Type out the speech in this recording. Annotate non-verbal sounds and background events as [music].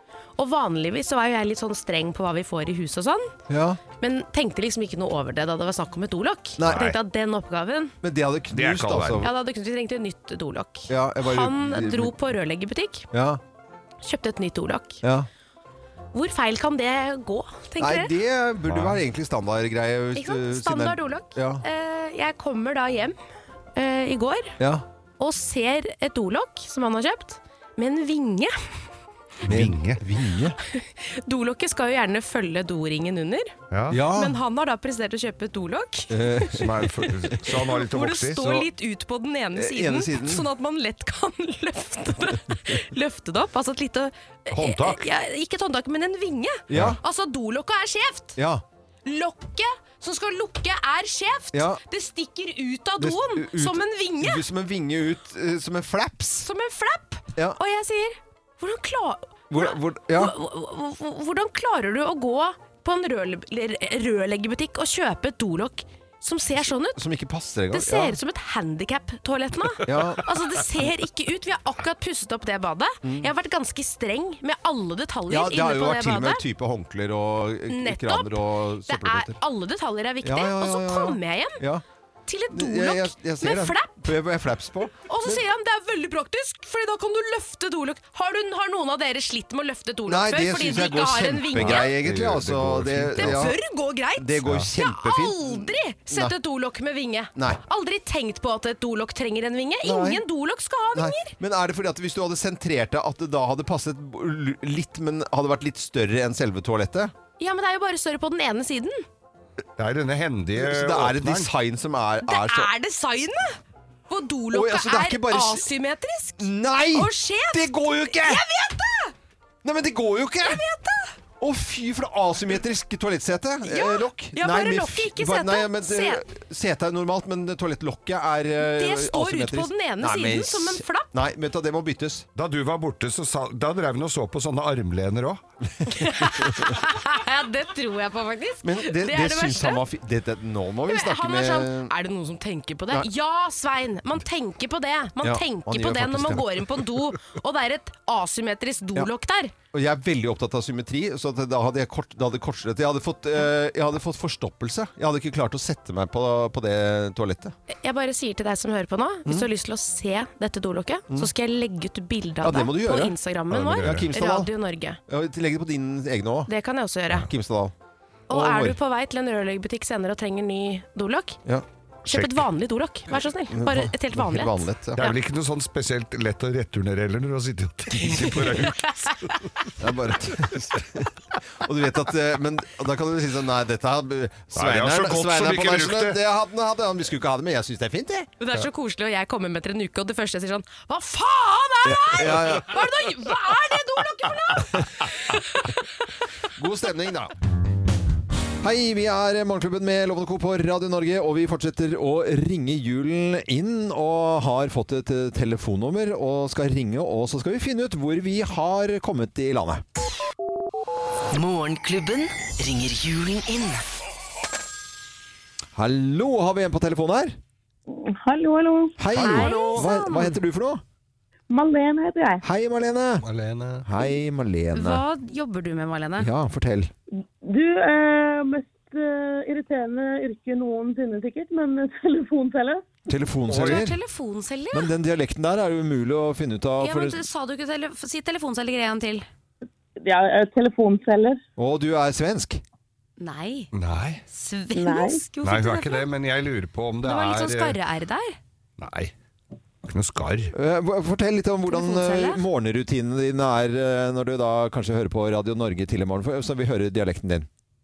Og vanligvis så var jo jeg litt sånn streng på hva vi får i huset og sånn, Ja. men tenkte liksom ikke noe over det da det var snakk om et dolokk. Nei. Jeg tenkte at den oppgaven Men det hadde Det er knust, kald altså. verden. Ja, da hadde Knut vi trengte et nytt dolokk. Ja, jeg bare- Han dro på rørleggerbutikk, Ja, kjøpte et nytt dolokk. ja. Hvor feil kan det gå, tenker Nei, dere? det burde være egentlig standardgreie. hvis Ikke sant? du- siden Standard det- dolokk. Ja. Eh, jeg kommer da hjem eh, i går ja. og ser et dolokk som han har kjøpt, med en vinge. [laughs] Vinge. Vinge? Dolokket skal jo gjerne følge doringen under, Ja. Ja. men han har da prestert å kjøpe et dolokk. Eh, Som er, så han har litt å Hvor det vokse i. står litt ut på den ene Eh, siden, ene siden. sånn at man lett kan [laughs] løfte det, løfte det opp. Altså et lite eh, Håndtak. Ja, ikke et håndtak, men en vinge. Ja. Altså, dolokket er skjevt! ja. Lokket som skal lukke, er skjevt! Ja. Det stikker ut av Det- doen ut- som en vinge! Du som en vinge ut, eh, som en flaps. Som en flapp! Ja. Og jeg sier hvordan, kla- Hvor, hvor, ja. hvor- hvor- hvordan klarer du å gå på en rørle- eh, rørleggerbutikk og kjøpe et dolokk som ser sånn ut? Som ikke passer engang. Det ser ut som et handikap-toalett nå. Ja. [laughs] Altså, det ser ikke ut. Vi har akkurat pusset opp det badet. Jeg har vært ganske streng med alle detaljer Mm. ja, det har inne jo på vært det til og med badet. type håndklær og eh, Nettopp. kraner og Det er, søppelbøtter. alle detaljer er Ja, viktige. ja, ja, Og ja, så ja. kommer jeg hjem Ja. til et Jeg- jeg- jeg dolokk ser med det. flapp. Med, med flaps på. Og så sier han det er veldig praktisk, Fordi da kan du løfte dolokk. Har, du- har noen av dere slitt med å løfte et dolokk Nei, før det fordi syns du jeg ikke går har en vinge? kjempegreit, egentlig. Altså, det, Det ja, bør gå greit. det går Jeg har kjempefint. aldri sett Nei. et dolokk med vinge. Nei. Aldri tenkt på at et dolokk trenger en vinge. Nei. Ingen dolokk skal ha Nei. vinger. Men er det fordi at hvis du hadde sentrert deg, at det da hadde passet b- l- litt, men hadde vært litt større enn selve toalettet? Ja, men det er jo bare større på den ene siden. Det er denne hendige Så det er et åpneren. design som er, Det er så er designet! Hvor Altså- Oi, dolokket altså, det er er, ikke bare- asymmetrisk. Nei! Og skjevt. Det går jo ikke! Jeg vet det! Nei, men det går jo ikke! Jeg vet det! Å fy, for det asymmetrisk toalettsete. Ja. eh, lokk. Ja, bare men lokket, fy- ikke bare- setet. Nei, men, eh, Set- Setet er normalt, men toalettlokket er eh, Det står ut på asymmetrisk. den ene Nei, men siden som en s- flapp. Nei, vet du, det må byttes. Da du var borte, så sa, da drev hun og så på sånne armlener òg. [laughs] Ja, det tror jeg på, faktisk. [laughs] Men det, det, er det syns verste. han var fint. Nå må vi snakke han var med sånn Er det noen som tenker på det? Nei. Ja, Svein! Man tenker på det. Man Ja, man tenker gjør på det når faktisk man det. går inn på en do, og det er et asymmetrisk dolokk der. Og jeg er veldig opptatt av symmetri, så at da hadde jeg kort, da hadde jeg kortsluttet. Jeg hadde, fått, eh, jeg hadde fått forstoppelse. Jeg hadde ikke klart å sette meg på, på det toalettet. Jeg bare sier til deg som hører på nå, hvis du har lyst til å se dette dolokket, så skal jeg legge ut bilde Mm. Ja, av det må du deg på gjøre. Ja, Instagrammen det må du vår, Ja, Kimstadal. Radio Norge. Ja, Legg det på din egne òg, Det kan jeg også gjøre. Kimstadal. Og Og er vår. du på vei til en rørleggerbutikk senere og trenger ny dolokk, Ja. kjøp et vanlig dolokk. Vær så snill. Bare et helt vanlig et. vanlig, ja. Det er vel ikke noe sånn spesielt lett å returnere heller, når du har sittet og tenkt på det. [laughs] Det er bare [laughs] Og du vet at eh, Men og da kan du si sånn Nei, dette har Nei, det Svein er så her godt som Svein her ikke på nachene, brukte. det hadde han, hadde han. Vi skulle ikke ha det, men jeg syns det er fint, jeg. Men det er så koselig, og jeg kommer med etter en uke, og det første jeg sier sånn Hva faen er det her?! Ja, ja. Hva er det, da- hva er det dolokket for noe?! God stemning, da. Hei, vi er Morgenklubben med Loven og Co. på Radio Norge, og vi fortsetter å ringe julen inn. Og har fått et eh, telefonnummer og skal ringe, og så skal vi finne ut hvor vi har kommet i landet. Morgenklubben ringer julen inn. Hallo, har vi en på telefonen her? Hallo, hallo. Hei, hva, hva heter du for noe? Malene heter jeg. Hei, Marlene. Alene. Hei, Marlene. Hva jobber du med, Malene? Ja, fortell. Du er mest eh, irriterende yrke noensinne sikkert, men [laughs] telefonteller. Du er Telefonselger. telefonselger, Men den dialekten der er jo umulig å finne ut av. ja. For... men du- Sa du ikke tele si telefonselger en gang til? Ja, eh, telefonteller. Og du er svensk. Nei. Nei. Svensk? Hvorfor Nei, hun tror er jeg ikke det, men jeg lurer på om det, Det var litt sånn er skarre-r der. Nei. Ikke noe skarr. Eh, hva- Fortell litt om hvordan eh, Telefonselger? morgenrutinene dine er eh, når du da kanskje hører på Radio Norge til i morgen, for- så vi hører dialekten din.